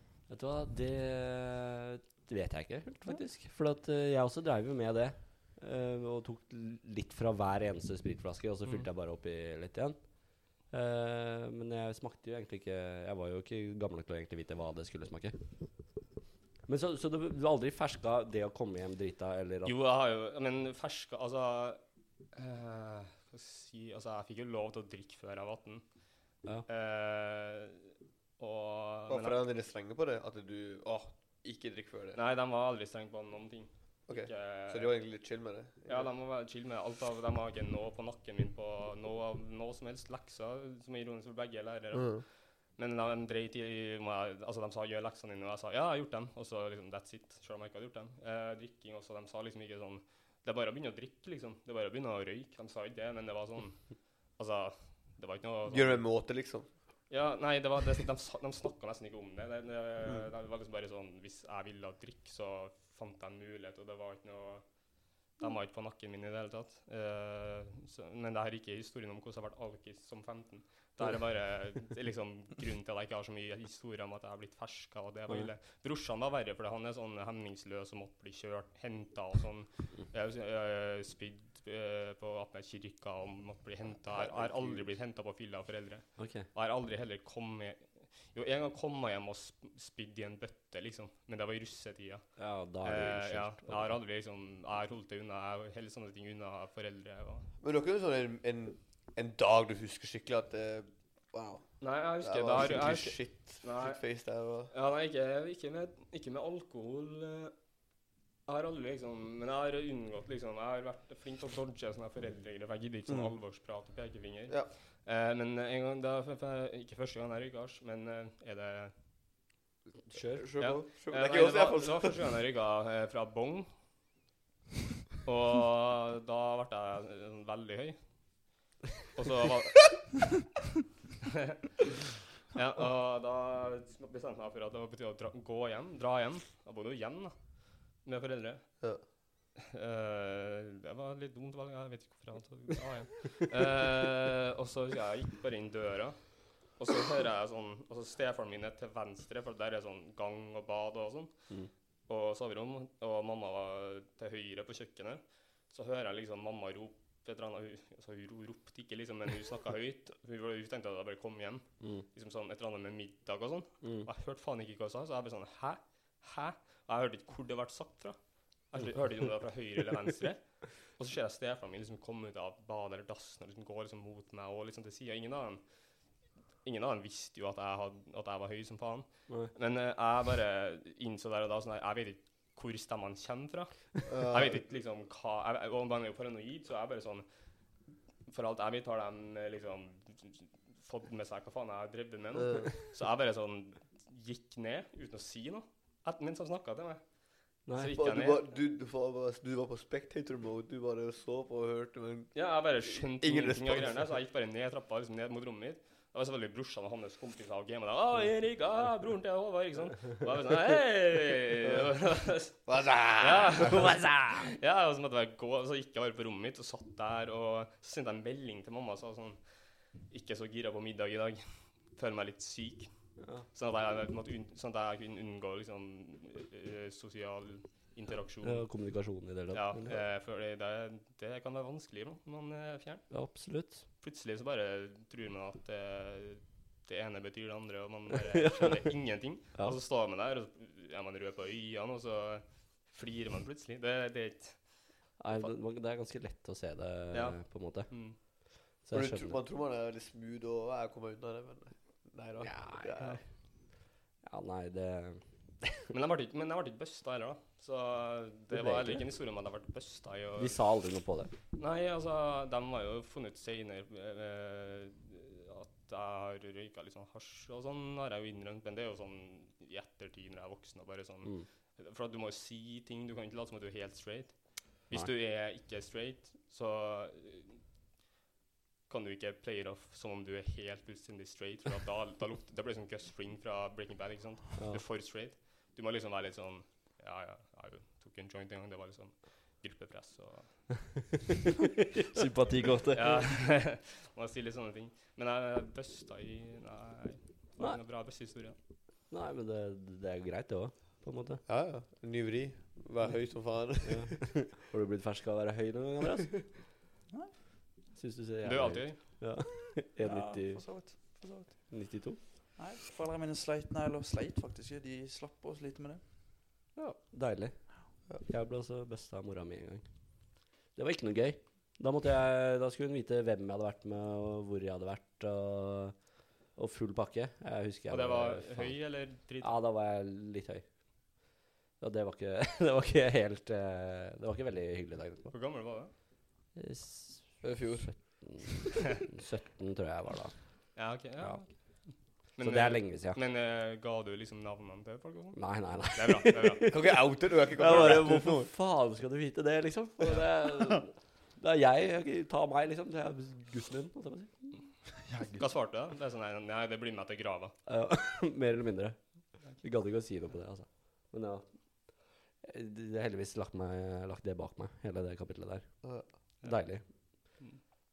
Vet du hva, det det vet jeg ikke helt, faktisk. For at uh, jeg også dreiv jo med det. Uh, og tok litt fra hver eneste spritflaske, og så fylte Mm. jeg bare oppi litt igjen. Uh, men jeg smakte jo egentlig ikke Jeg var jo ikke gammel nok til å egentlig vite hva det skulle smake. Men så, så du, du har aldri ferska det å komme hjem drita, eller at Jo, jeg har jo Men ferska Altså uh, Hva skal jeg si Altså, jeg fikk jo lov til å drikke før jeg var 18. Ja. Uh, og Hvorfor er det strenge på det? At du Åh, ikke drikk før det? Nei, de var aldri strenge på noen ting. Ok, Ikke- Så de var egentlig litt chill med det? Ja, de var chill med alt av De har ikke noe på nakken min på noe, av- noe som helst lekser, som er ironisk for begge lærere. Mm. Men de dreit i Altså, de sa 'gjør leksene dine', og jeg sa 'ja, jeg har gjort dem', og så liksom that's it. Selv om jeg ikke hadde gjort dem. Eh, drikking også, de sa liksom ikke sånn Det er bare å begynne å drikke, liksom. Det er bare å begynne å røyke. De sa ikke det, men det var sånn Altså, det var ikke noe sånn, Gjør det med måte, liksom? Ja, nei, det var, det, de, de snakka nesten ikke om det. Det, det, det var liksom bare sånn Hvis jeg ville drikke, så fant jeg en mulighet, og det var ikke noe De var ikke på nakken min i det hele tatt. Uh, så, men det her er ikke historien om hvordan jeg ble alkis som 15. Det her er bare liksom grunnen til at jeg ikke har så mye historie om at jeg har blitt ferska. og det var ille. Brorsan var verre, for han er sånn hemningsløs og måtte bli kjørt, henta og sånn. Uh, spydd eh, på Apner kirka og måtte bli henta. Jeg har aldri blitt henta på fylla av foreldre. Okay. Jeg har aldri heller kommet Jo, en gang kom jeg hjem og spydde i en bøtte, liksom. Men det var i russetida. Ja, da er Eh, ja, jeg har aldri liksom Jeg har holdt det unna. Jeg holder sånne ting unna foreldre. Og. Men dere er sånn en, en, en dag du husker skikkelig at uh, Wow. Nei, jeg husker Det det var har, jeg skikkelig shit, shit face der. Og, Ja, nei, ikke, ikke, med, ikke med alkohol. eh. Jeg har aldri liksom Men jeg har unngått liksom Jeg har vært flink til å dodge sånne foreldregreier. For jeg gidder ikke sånn Mm. alvorsprat og pekefinger. Ja. Eh, men en gang da, Ikke første gang jeg røyka hasj, men eh, er det Kjør. Kjør Ja. på. Kjør på. Eh, Det er det, var, det var første gang jeg røyka eh, fra bong. Og da ble jeg veldig høy. Og så var Ja, og da bestemte jeg meg for at det var på tide å dra, gå hjem. Dra hjem. Jeg bodde jo hjemme da, med foreldre. Ja. Uh, det var litt dumt valg. Jeg vet ikke hvorfor jeg tok dra hjem. Eh, og så jeg gikk bare inn døra, og så hører jeg sånn Og så stefaren min er til venstre, for der er sånn gang og bad og sånn. Mm. Og soverom. Og mamma var til høyre på kjøkkenet. Så hører jeg liksom mamma rope et eller annet. Hun, altså, hun ropte ikke, liksom, men hun snakka høyt. Hun, hun tenkte at jeg bare kom hjem. Mm. Liksom sånn, et eller annet med middag og sånn. Mm. Og jeg hørte faen ikke hva hun sa, så jeg ble sånn Hæ? Hæ? Jeg hørte ikke hvor det ble sagt fra. Jeg hørte ikke om det var fra høyre eller venstre. Og så ser jeg stefaren min liksom komme ut av badet eller dassen og liksom går liksom mot meg og liksom til sida. Ingen av dem Ingen av dem visste jo at jeg, had, at jeg var høy som faen. Nei. Men eh, jeg bare innså der og da sånn at Jeg vet ikke hvor stemmene kommer fra. Jeg vet ikke liksom hva jeg, Og man er jo paranoid, så jeg bare sånn For alt jeg vet, har de eh, liksom fått med seg hva faen jeg har drevet med nå. Så jeg bare sånn gikk ned uten å si noe. Et, min som snakka til meg. Nei. Så gikk bare- jeg du, ned. var, du, du, var, du var på spectator mode. Du bare så på og hørte, men Ja, jeg bare skjønte Ingen ingenting av greiene. Så jeg gikk bare ned trappa liksom ned mot rommet mitt. Det var selvfølgelig brorsan og hans kompiser og gamet der. 'Å, Erik! Ah, broren til Håvard!' Ikke sant? Og jeg var sånn Hei! Hva sa ja. ja, og så måtte jeg gå, og så gikk jeg bare på rommet mitt og satt der. Og så sendte jeg en melding til mamma og sa sånn 'Ikke så gira på middag i dag. Føler meg litt syk.' Ja. Sånn at jeg, måtte un, sånn at jeg kunne unngå liksom eh, sosial interaksjon. Ja, kommunikasjon i det hele Ja, tatt. eh, for det, det, det kan være vanskelig når man er fjern. Ja, absolutt. Plutselig så bare tror man at det, det ene betyr det andre, og man bare skjønner ingenting. Ja. Og så står man der, og så er man rød på øynene, og så flirer man plutselig. Det, det er ikke Nei, det, er ganske lett å se det, Ja. på en måte. mm. Så Man jeg tror, skjønner. man tror man er veldig smooth og jeg kommer unna det, men nei da. Ja, nei, det Men jeg ble ikke, men ble ikke busta heller, da. Så det det var heller ikke en historie om at jeg ble busta Vi sa aldri noe på det. Nei, altså, de har jo funnet ut senere eh, at jeg har røyka litt sånn hasj og sånn, har jeg jo innrømt. Men det er jo sånn i ettertid når jeg er voksen og bare sånn Mm. For at du må jo si ting. Du kan ikke late som at du er helt straight. Hvis Nei. du er ikke straight, så eh, kan du ikke play it off som om du er helt fullstendig straight. For da, da lukter, det blir sånn Gus Fring fra Breaking Bad. ikke sant? Ja. Du er for straight. Du må liksom være litt sånn Ja, ja, jeg tok en joint en gang. Det var liksom gruppepress og Sympatikortet. Ja. Man sier litt sånne ting. Men jeg busta i Nei. Det var ingen bra bøssehistorie. Nei, men det, det er jo greit, det òg, på en måte. Ja, ja. Ny vri. Vær høy som faen. Ja. Har du blitt fersk av å være høy noen gang, Andreas? Nei. Syns du ser Det er alltid høy. Ja. Ja, 1,90 for så vidt. For så vidt. 92? Nei, foreldrene mine sleit, nei, eller sleit faktisk. De slapp å slite med det. Ja. Deilig. Jeg ble også besta av mora mi en gang. Det var ikke noe gøy. Da, måtte jeg, da skulle hun vite hvem jeg hadde vært med, og hvor jeg hadde vært, og, og full pakke. Jeg husker jeg Og det var var høy eller drit? Ja, da var jeg litt høy. Og det var ikke, det var ikke helt eh, Det var ikke veldig hyggelig dagen etterpå. Hvor gammel var du? I fjor. 17, 17 tror jeg jeg var da. Ja, ok. Ja. Ja. Men, Så det er eh, lenge siden. Men uh, ga du liksom navnene til folk og sånn? Nei, nei, nei. Det er bra. det er bra. Kan ikke oute du. er ikke Jeg bare, hvorfor faen skal du vite det, liksom? For Det, det er jeg. Ta meg, liksom. Det er gutten min. holdt jeg på å si. Hva svarte du? Det er sånn, nei, nei, det blir med til grava. Ja, mer eller mindre. Vi gadd ikke å si noe på det, altså. Men ja. Det har er heldigvis lagt, meg, lagt det bak meg, hele det kapitlet der. Deilig.